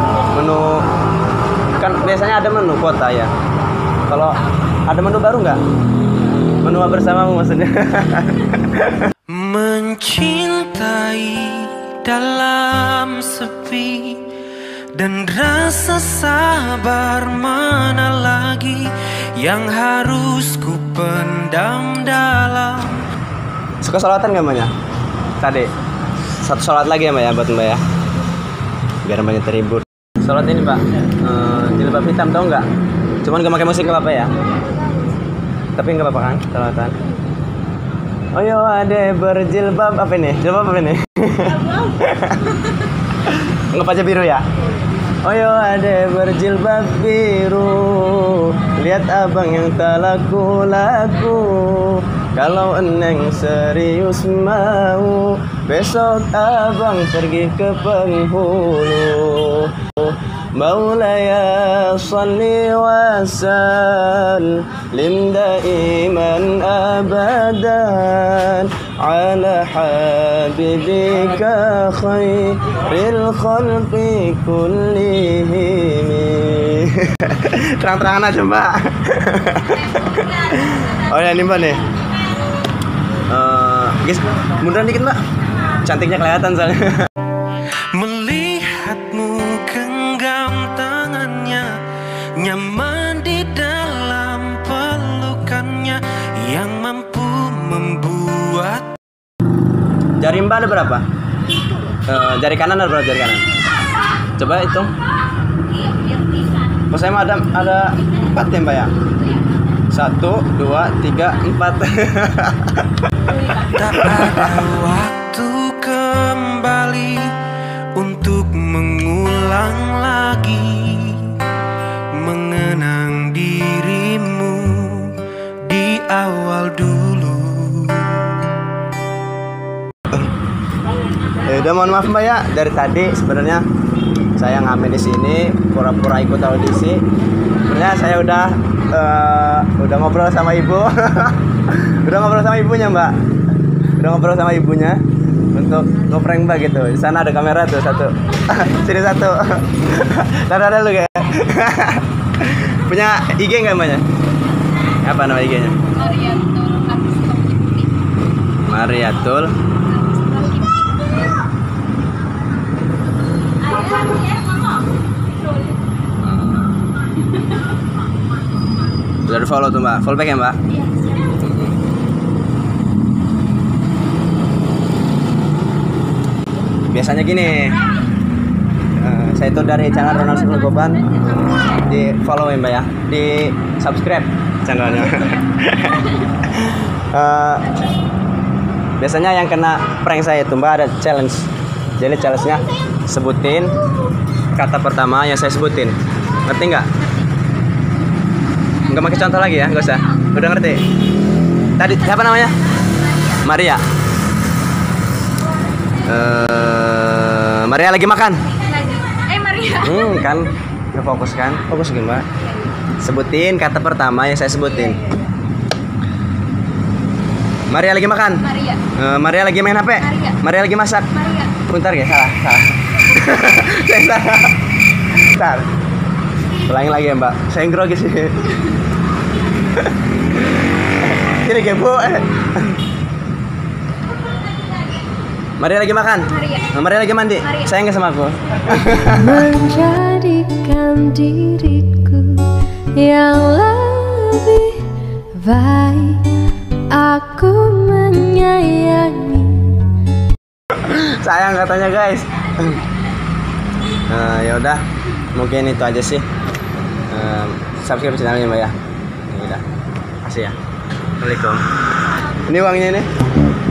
Menu kan biasanya ada menu kuota ya. Kalau ada menu baru nggak? Menu bersamamu maksudnya? Mencintai dalam sepi Dan rasa sabar mana lagi Yang harus ku pendam dalam? Suka sholatan nggak mbaknya? Tadi. Satu sholat lagi ya mbak ya buat mbak ya? Biar mbaknya terhibur sholat ini mbak eh, jilbab hitam tau nggak? Cuman gak pakai musik nggak apa-apa ya? Tapi nggak apa-apa kan sholatan? Oh yo ade berjilbab. Apa ini? Jilbab apa ini? Nggak aja biru ya Oh yo ade berjilbab biru. Lihat abang yang tak laku-laku. Kalau eneng serius mau Besok abang pergi ke penghulu. Maulaya salli wa sallim daiman ala habibika khairil khalqi kullihim Terang-terangan aja mbak. Oh ya ini mbak nih. Eh, guys, munduran dikit mbak. Cantiknya kelihatan soalnya mbak ada berapa? Eh, jari kanan ada berapa jari kanan? Coba hitung. Oh saya ada ada empat ya mbak ya? Satu, dua, tiga, empat. Tak ada waktu kembali untuk mengulang lagi mengenang dirimu di awal dulu. Ya udah mohon maaf mbak ya. Dari tadi sebenarnya saya ngamen di sini pura-pura ikut audisi. Sebenarnya saya udah eh, udah ngobrol sama ibu. Udah ngobrol sama ibunya mbak. Udah ngobrol sama ibunya untuk ngeprank mbak gitu. Di sana ada kamera tuh satu. Sini satu. Ada ada lu kayak. Punya IG nggak mbaknya? Apa nama IG-nya Mariatul Udah follow tuh mbak, follow back ya mbak? Biasanya gini, eh, saya itu dari channel Ronald Goban di follow ya mbak ya, di subscribe channelnya. Eh, biasanya yang kena prank saya itu mbak ada challenge. Jadi challenge-nya sebutin kata pertama yang saya sebutin. Ngerti nggak? Nggak pakai contoh lagi ya, nggak usah. Udah ngerti? Tadi siapa namanya? Maria. Eh, Maria lagi makan. Eh Maria. Hmm, kan nggak fokus kan? Fokus gimana? Sebutin kata pertama yang saya sebutin. Maria lagi makan. Maria. Eh, Maria lagi main HP. Maria. Maria lagi masak. Maria. Bentar ya, salah, salah. saya salah. Bentar. Ulangi lagi ya, Mbak. Saya yang grogi sih. Sini kepo. Maria lagi makan. Maria. Maria lagi mandi. Maria. Sayang nggak sama aku? menjadikan diriku yang lebih baik aku menyayangi Sayang katanya guys. Nah, ya udah. Mungkin itu aja sih. Eh, subscribe channelnya Mbak ya. Ya udah. Kasih ya. Assalamualaikum. Ini uangnya ini.